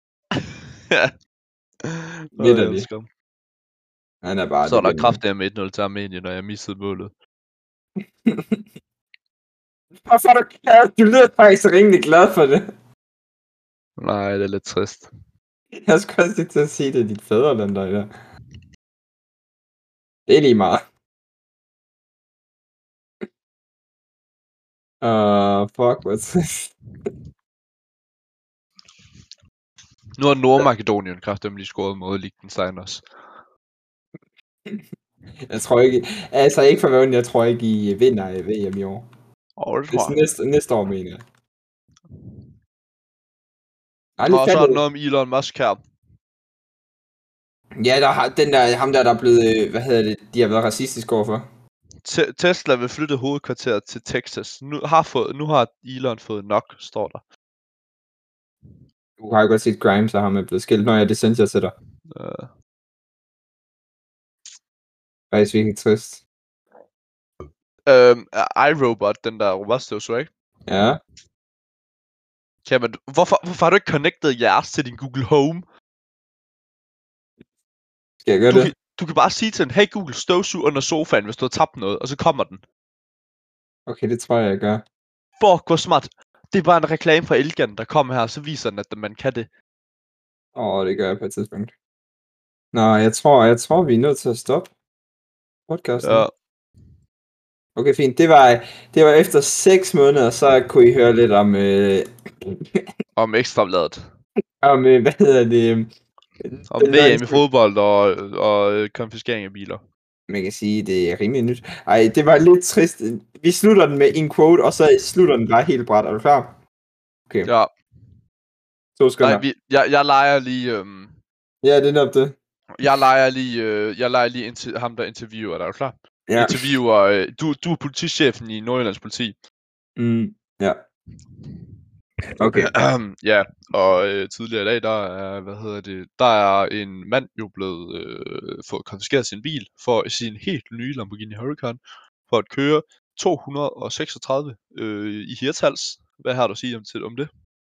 Åh, jeg Vitterlig. elsker ham. Han er bare... Så er der det- kraftedeme med 1-0 til Armenien, når jeg missede målet. Hvorfor er du glad? Du lyder faktisk rimelig glad for det. Nej, det er lidt trist. Jeg skulle også lige til at sige, det er dit fædreland, der er der. Det er lige meget. Uh, fuck, what's this? Nu har Nordmakedonien kraftedeme lige scoret mod Liechtenstein også. Jeg tror ikke, altså ikke for hvad, jeg tror ikke, I vinder i VM i år. Åh, det Hvis tror jeg. næste, næste år, mener jeg. Aldrig Og så er der fattet. noget om Elon Musk her. Ja, der har den der, ham der, der er blevet, øh, hvad hedder det, de har været racistiske overfor. Te- Tesla vil flytte hovedkvarteret til Texas. Nu har, fået, nu har Elon fået nok, står der. Du har jo godt set Grimes, der har med blevet skilt. Nå ja, det synes jeg til dig. Uh, Faktisk virkelig trist. øhm, er iRobot, den der robotstøvsuger, ikke? Ja. Kan man, hvorfor, hvorfor har du ikke connectet jeres til din Google Home? Skal jeg gøre Du det? kan, du kan bare sige til den, hey Google, støvsug under sofaen, hvis du har tabt noget, og så kommer den. Okay, det tror jeg, jeg gør. Fuck, hvor smart. Det er bare en reklame fra Elgan, der kommer her, og så viser den, at man kan det. Åh, oh, det gør jeg på et tidspunkt. Nå, jeg tror, jeg tror, vi er nødt til at stoppe podcasten. Ja. Okay, fint. Det var, det var efter 6 måneder, så kunne I høre lidt om, øh, Om ekstrabladet. om øh, hvad hedder det? øh, Om den VM i danske- fodbold og, og øh, konfiskering af biler. Man kan sige, det er rimelig nyt. Ej, det var lidt trist. Vi slutter den med en quote, og så slutter den bare helt bræt. Er du klar? Ja, To sekunder. nej, vi, jeg, jeg leger lige... Øhm, Ja, det er netop det. Jeg leger lige, øh, jeg leger lige inter- ham, der interviewer dig, er du klar? Ja. Interviewer, øh, du, du er politichefen i Nordjyllands politi. Mm, ja. Okay. ja, og øh, tidligere i dag, der er, hvad hedder det, der er en mand jo blevet øh, fået konfiskeret sin bil for sin helt nye Lamborghini Huracan for at køre 236 øh, i hirtals. Hvad har du at sige om, til, om det?